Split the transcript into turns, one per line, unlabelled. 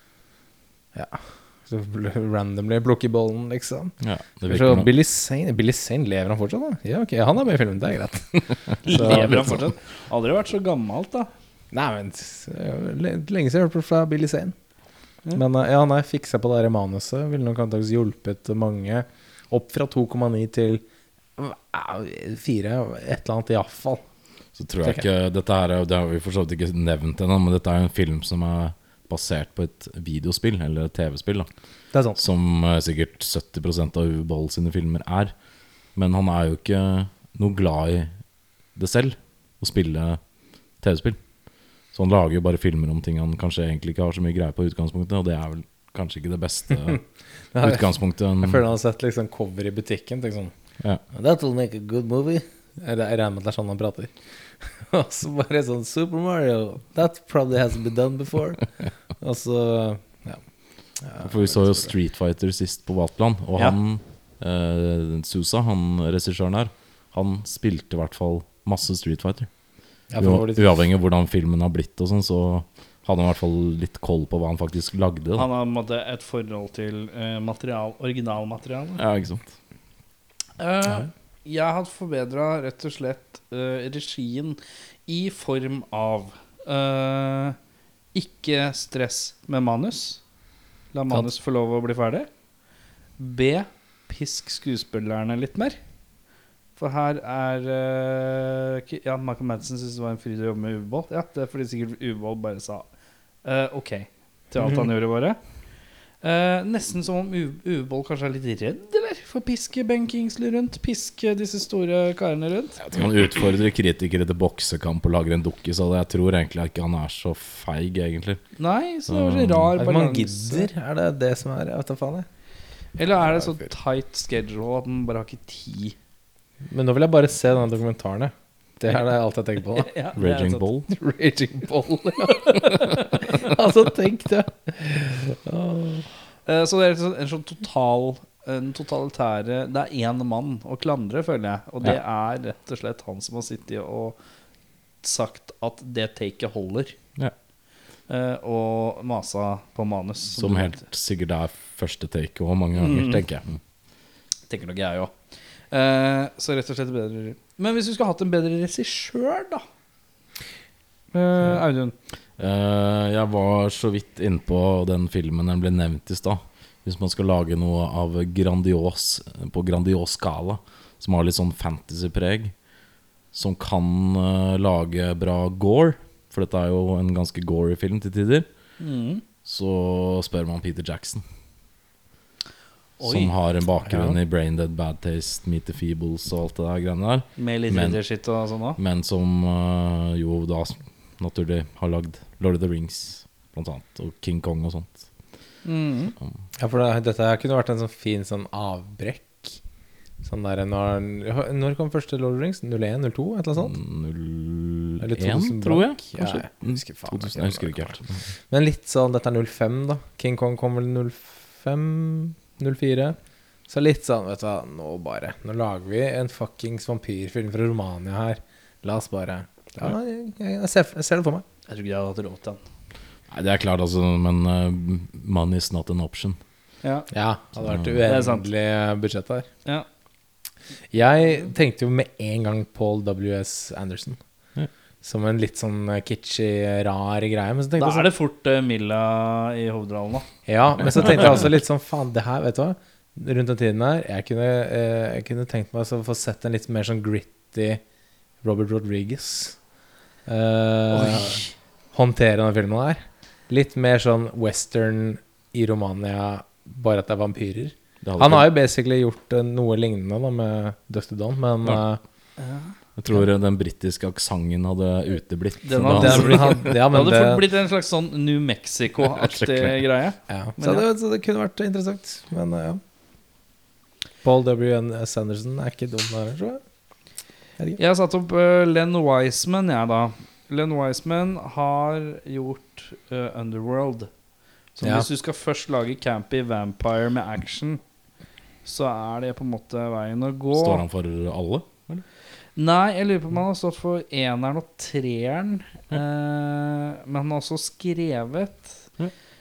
Ja så bl- randomly plukke i bollen, liksom.
Ja, det
Så
virker nok.
Billy Sane Billy Sane, lever han fortsatt, da? Ja, ok, han er med i filmen, det er greit.
Lever han fortsatt? Aldri vært så gammalt, da.
eh, Nei, men s- det er jo le- lenge siden jeg har hørt fra Billy Sane.
Ja.
Men eh, ja, nei, fiksa på det her manuset ville nok antakeligvis hjulpet mange opp fra 2,9 til eh, 4, et eller annet iallfall.
Så tror jeg ikke Dette her er jo- Det har vi for så vidt ikke nevnt ennå, men dette er jo en film som er basert på et videospill, eller et TV-spill, da.
Det er sånn, sant.
Som eh, sikkert 70 av Uwe Boll sine filmer er. Men han er jo ikke noe glad i det selv, å spille TV-spill. Så han lager jo bare filmer om ting han kanskje egentlig ikke har så mye greie på i utgangspunktet, og det er vel kanskje ikke det beste utgangspunktet. En,
Jeg føler han har sett liksom cover i butikken. Tenkt sånn
Ja.
That'll make a good movie. Jeg re- jeg regner med at det er sånn han prater. Og så bare sånn Super Mario. That probably hasn't been done before. Og så ja. Ja,
For vi så jo Street Fighter sist på Vatland, og
Ja.
han eh, Susa, han regissøren her, han spilte i hvert fall masse Street Fighter.
Ja, for det var
U-
litt-
Uavhengig av hvordan filmen har blitt og sånn, så hadde han i hvert fall litt koll på hva han faktisk lagde. Da.
Han har på en måte et forhold til eh, material, originalmaterialet.
Ja, ikke sant.
Eh, jeg har forbedra rett og slett eh, regien i form av eh, ikke stress med manus. La manus få lov å bli ferdig. B. Pisk skuespillerne litt mer. For her er eh, ki- Ja, Michael Madsen syntes det var en fryd å jobbe med Uvold. Ja, det er fordi sikkert Uvold bare sa eh, OK til alt han gjorde, bare. Eh, nesten som om U- Uvold kanskje er litt redd, eller? For å piske Ben Kingsley rundt. Piske disse store karene rundt.
Jeg tror han utfordrer kritikere til boksekamp og lager en dukke, så jeg tror egentlig ikke han er så feig, egentlig.
Nei, så det var så rar
At man
balanse.
gidder, er det det som er Jeg vet da faen, jeg.
Eller er det så tight schedule at man bare har ikke tid?
Men nå vil jeg bare se denne dokumentaren, jeg. Det er det alt jeg tenker på. da.
Ja, altså, det er
Raging
sant.
Bull.
Raging Bull. ja. altså, tenk det.
Eh, Så det er rett og slett en sånn total en totalitære Det er én mann å klandre, føler jeg. Og det er rett og slett han som har sittet og sagt at det taket holder.
Ja.
Eh, Og masa på manus.
Som
du Mm.
helt sikkert er første take og mange ganger, tenker jeg. Mm.
tenker nok jeg òg. Eh, så rett og slett bedre Men hvis du skulle hatt en bedre regissør, da? Eh, Audun.
Eh, jeg var så vidt innpå den filmen den ble nevnt i stad. Hvis man skal lage noe av grandios på grandios skala, som har litt sånn fantasy-preg, som kan eh, lage bra gore, for dette er jo en ganske gory film til tider,
Mm.
så spør man Peter Jackson.
Oi.
Som har en bakgrunn i Brain Dead, Bad Taste, Meet the Feebles og alt det der greiene der.
Med litt
Men-
ridderskitt og sånn òg?
Men som øh, jo da s- naturlig har lagd Lord of the Rings, blant annet, og King Kong og sånt.
Mm.
Ja, for det, dette her kunne vært en sånn fin sånn avbrekk. Sånn der, når, når kom første Lord of the Rings? 01? 02? Et eller annet sånt? Eller
01, tror jeg.
2000 blank? Ja,
kanskje.
jeg husker faen ikke
2000, jeg husker ikke helt.
Men litt sånn Dette er 05, da. King Kong kom vel 05? 04? Så litt sånn, vet du hva, nå bare. Nå lager vi en fuckings vampyrfilm fra Romania her. La oss bare Ja, jeg, jeg, jeg, ser, jeg ser det for meg.
Jeg tror ikke jeg hadde hatt råd til han.
Nei, det er klart, altså, men øh, money is not an option.
Ja,
Ja, det hadde vært
er sant.
uendelig budsjett der.
ja.
Jeg tenkte jo med en gang Paul W.S. Anderson.
Ja.
Som en litt sånn eh, kitschy, rar greie. Men så
Da
tenkte
er
jeg
det fort eh, Milla i hovedrollen, da.
sånn, ja, men så tenkte jeg også litt sånn Faen, det her, vet du hva. Rundt den tiden her Jeg kunne, eh, jeg kunne tenkt meg å få sett en litt mer sånn gritty Robert Rodriguez. Eh, håndtere denne filmen her. Litt mer sånn western i Romania, bare at det er vampyrer.
Det hadde
Han har
ikke-
jo basically gjort eh, noe lignende da med Dusty Don, men
Ja.
eh,
Jeg tror øh, den britiske aksenten hadde uteblitt.
Den
fra
hadde-
hans-
den-
Det, han, ja,
Det
men
hadde
det,
fort blitt en slags sånn New Mexico-aktig
Skikkelig.
greie.
ja.
men
så, det, så det kunne vært interessant. Men eh, ja. Paul W. N. Sanderson er ikke dum der, tror jeg.
Jeg har satt opp eh, Len Wiseman, jeg, da. Len Wiseman har gjort eh, Underworld. Så
Ja.
hvis du skal først lage campy vampire med action, så er det på en måte veien å gå.
Står han for alle?
Nei, jeg lurer på om han har stått for eneren og treeren. Eh, men han har også skrevet.
Ja.